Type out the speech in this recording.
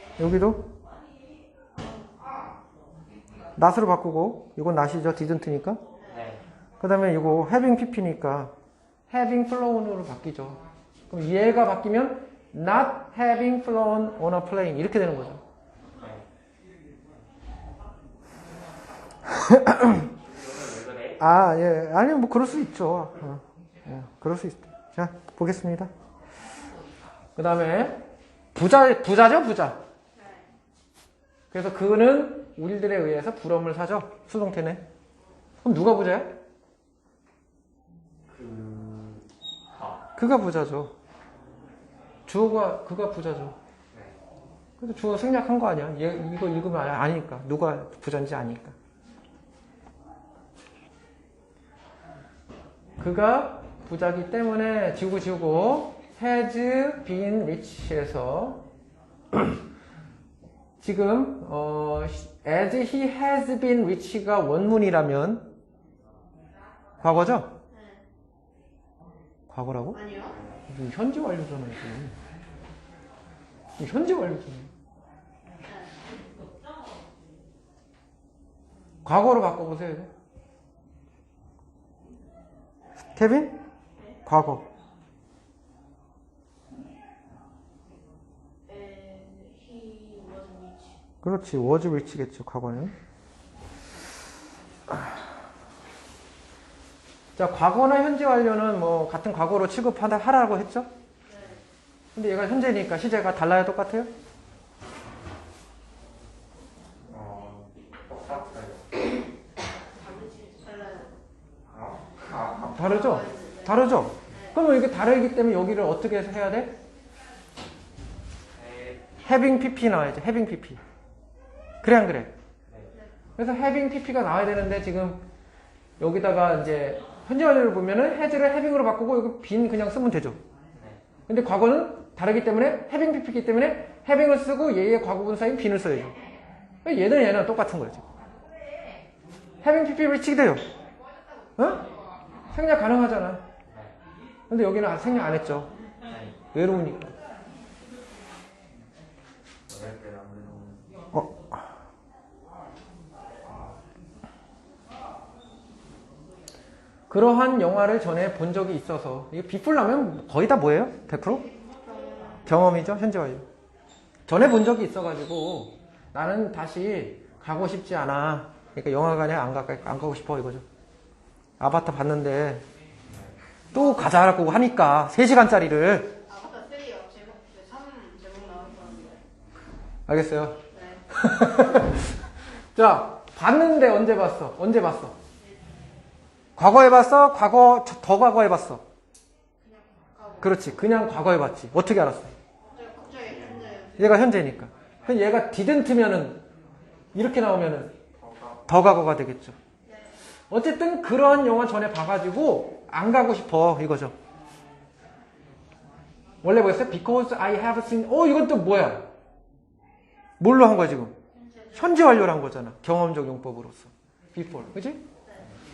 여기도 not으로 바꾸고 이건 not이죠. didn't니까. 네. 그 다음에 이거 having pp니까 having flown으로 바뀌죠. 그럼 얘가 바뀌면 not having flown on a plane 이렇게 되는 거죠. 그래? 아, 예. 아니, 뭐, 그럴 수 있죠. 어, 예, 그럴 수 있죠. 자, 보겠습니다. 그 다음에, 부자, 부자죠, 부자. 그래서 그는 우리들에 의해서 부름을 사죠. 수동태네. 그럼 누가 부자야? 그... 하. 그가 부자죠. 주어가, 그가 부자죠. 그래서 주어 생략한 거 아니야? 얘, 이거 읽으면 아- 아니니까. 누가 부자인지 아니까. 그가 부자기 때문에 지우고 지우고 has been rich에서 지금 어, as he has been rich가 원문이라면 과거죠? 과거라고? 아니요. 이거 현재 완료잖아 이거. 이거 현재 완료잖아. 과거로 바꿔보세요. 케빈? 과거. 그렇지. was rich겠죠. 과거는. 자, 과거나 현재 완료는 뭐 같은 과거로 취급하다 하라고 했죠? 근데 얘가 현재니까 시제가 달라요, 똑같아요? 어... 똑같아요. 달라요. 어? 아, 다르죠? 다르죠? 그러면 이게 다르기 때문에 여기를 어떻게 해야 돼? 네. having pp 나와야죠. having pp. 그래 안 그래? 네. 그래서 having pp가 나와야 되는데 지금 여기다가 이제 현재 완료를 보면은 has를 having으로 바꾸고 여기 빈 그냥 쓰면 되죠. 네. 근데 과거는 다르기 때문에 having pp이기 때문에 having을 쓰고 얘의 과거 분사인 빈을 써야죠. 얘는 얘는 똑같은 거예요. 지금. having pp reach이 돼요. 어? 생략 가능하잖아. 근데 여기는 아직 생략 안 했죠. 네. 외로우니까. 어. 그러한 영화를 전에 본 적이 있어서 이게 비풀라면 거의 다 뭐예요? 100%? 경험이죠 현재 완료 전에 본 적이 있어가지고 나는 다시 가고 싶지 않아 그러니까 영화관에 안, 가, 안 가고 싶어 이거죠 아바타 봤는데 또 가자라고 하니까 3시간짜리를 아, 맞다. 3요. 제목, 3 제목 나왔었는데. 알겠어요? 네. 자, 봤는데 언제 봤어? 언제 봤어? 과거에 봤어? 과거, 더 과거에 봤어? 그렇지. 그냥 과거에 봤지. 어떻게 알았어? 얘가 현재니까. 얘가 didn't면은, 이렇게 나오면은 더 과거가 되겠죠. 네. 어쨌든 그런 영화 전에 봐가지고 안 가고 싶어. 이거죠. 원래 뭐였어요? Because I have seen, 어, 이건 또 뭐야? 뭘로 한 거야, 지금? 현재. 완료를 한 거잖아. 경험적 용법으로서. before. 그지?